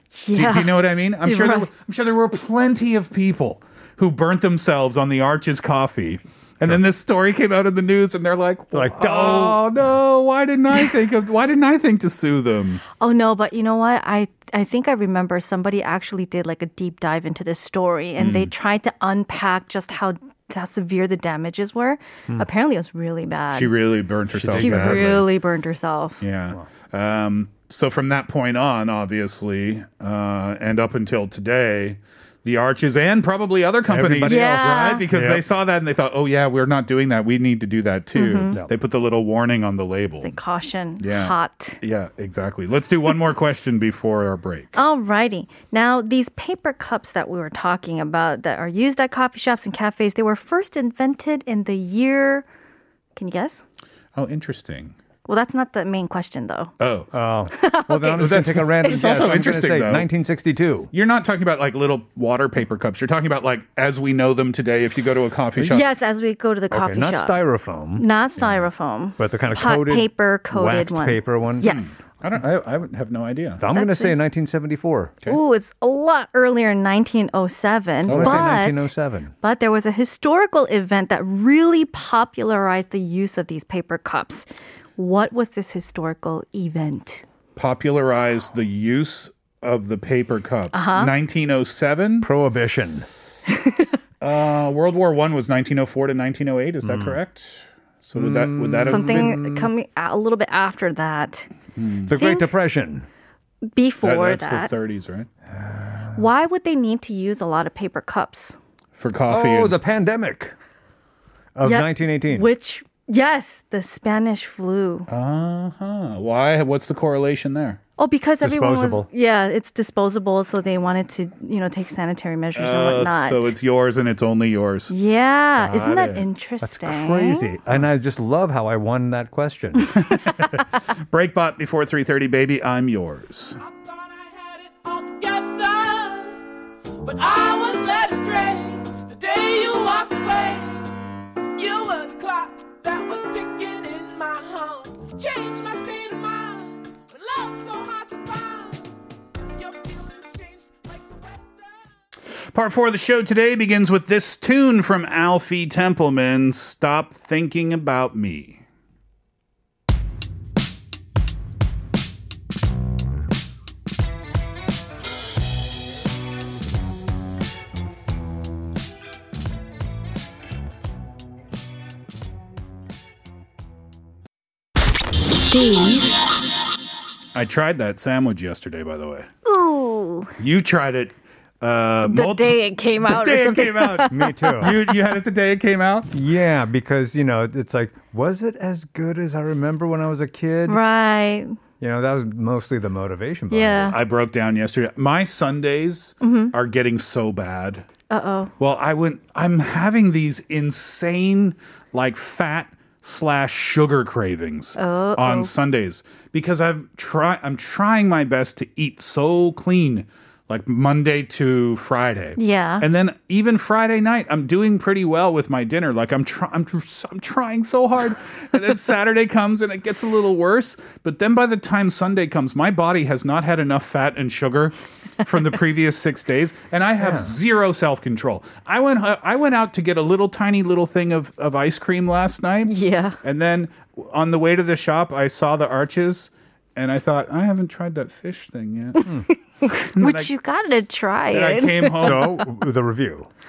Do, Yeah. do you know what I mean? I'm sure there, Right. were- I'm sure there were plenty of people who burnt themselves on the Arches coffee. And then this story came out in the news, and they're like, They're like, "Oh no! Why didn't I think of? Why didn't I think to sue them?" Oh no, but you know what? I I think I remember somebody actually did like a deep dive into this story and Hmm. they tried to unpack just how how severe the damages were. Apparently it was really Hmm. bad. She really burnt herself. She badly. really burned herself. Yeah. Um, so from that point on, obviously, uh, and up until today, the Arches and probably other companies, Everybody else. Yeah. right? Because Yep. they saw that and they thought, oh yeah, we're not doing that. We need to do that too. Yep. They put the little warning on the label. It's like caution, Yeah. hot. yeah, exactly. Let's do one more question before our break. Alrighty. Now, these paper cups that we were talking about that are used at coffee shops and cafes, they were first invented in the year. Can you guess? Oh, interesting. Well, that's not the main question, though. Oh, Oh, well then I'm just gonna take a random It's guess. also I'm gonna interesting, say though. 1962. you're not talking about like little water paper cups. You're talking about like as we know them today. If you go to a coffee shop, Yes, as we go to the Okay, coffee not shop. styrofoam, not styrofoam, but the kind of Pot coated paper coated waxed one. paper Hmm. one. Hmm. Yes. I don't. I, I have no idea. I'm going to actually- say 1974. Ooh, it's a lot earlier in 1907. I'm going to say oh but, 1907. but there was a historical event that really popularized the use of these paper cups. What was this historical event? popularized the use of the paper cups. Uh-huh. 1907. Prohibition. Uh, World War One was 1904 to 1908. Is that Hmm. correct? So would that would that have been Something coming a little bit after that, The Think- Great Depression. that- before that's that. the 30s, right? Why would they need to use a lot of paper cups? For coffee. Oh, and the s- pandemic of Yep. 1918. Which, yes, the Spanish flu. uh-huh. Why? What's the correlation there? Oh, because everyone was Disposable. yeah, it's disposable, so they wanted to you know take sanitary measures and Uh, whatnot. so it's yours and it's only yours. yeah, isn't that it. interesting? Crazy. And I just love how I won that question. Oh, Break bot before 3:30 baby, I'm yours. I thought I had it all together, but I was led astray the day you walked away. You were the clock that was ticking in my home. Changed my state of mind when love's so hard to find. Your feelings changed like the weather. Part 4 of the show today begins with this tune from Alfie Templeman, Stop Thinking About Me. I tried that sandwich yesterday, by the way. Ooh, You tried it uh, the multi- day it came the out or day it something. came out. Me too. you, you had it the day it came out? Yeah, because you know it's like, was it as good as I remember when I was a kid? Right. You know, that was mostly the motivation. Behind Yeah. I broke down yesterday. My Sundays Mm-hmm. are getting so bad. Uh oh. Well, I went. I'm having these insane, like fat slash sugar cravings on Sundays because I'm try. I'm trying my best to eat so clean, like Monday to Friday. Yeah. And then even Friday night, I'm doing pretty well with my dinner. Like I'm trying, I'm, tr- I'm trying so hard. And then Saturday comes and it gets a little worse. But then by the time Sunday comes, my body has not had enough fat and sugar from the previous six days, and I have zero self control. I went hu- I went out to get a little tiny little thing of of ice cream last night. Yeah. And then on the way to the shop, I saw the arches. And I thought I haven't tried that fish thing yet. Which you gotta try And I it. came home. So Oh, the review.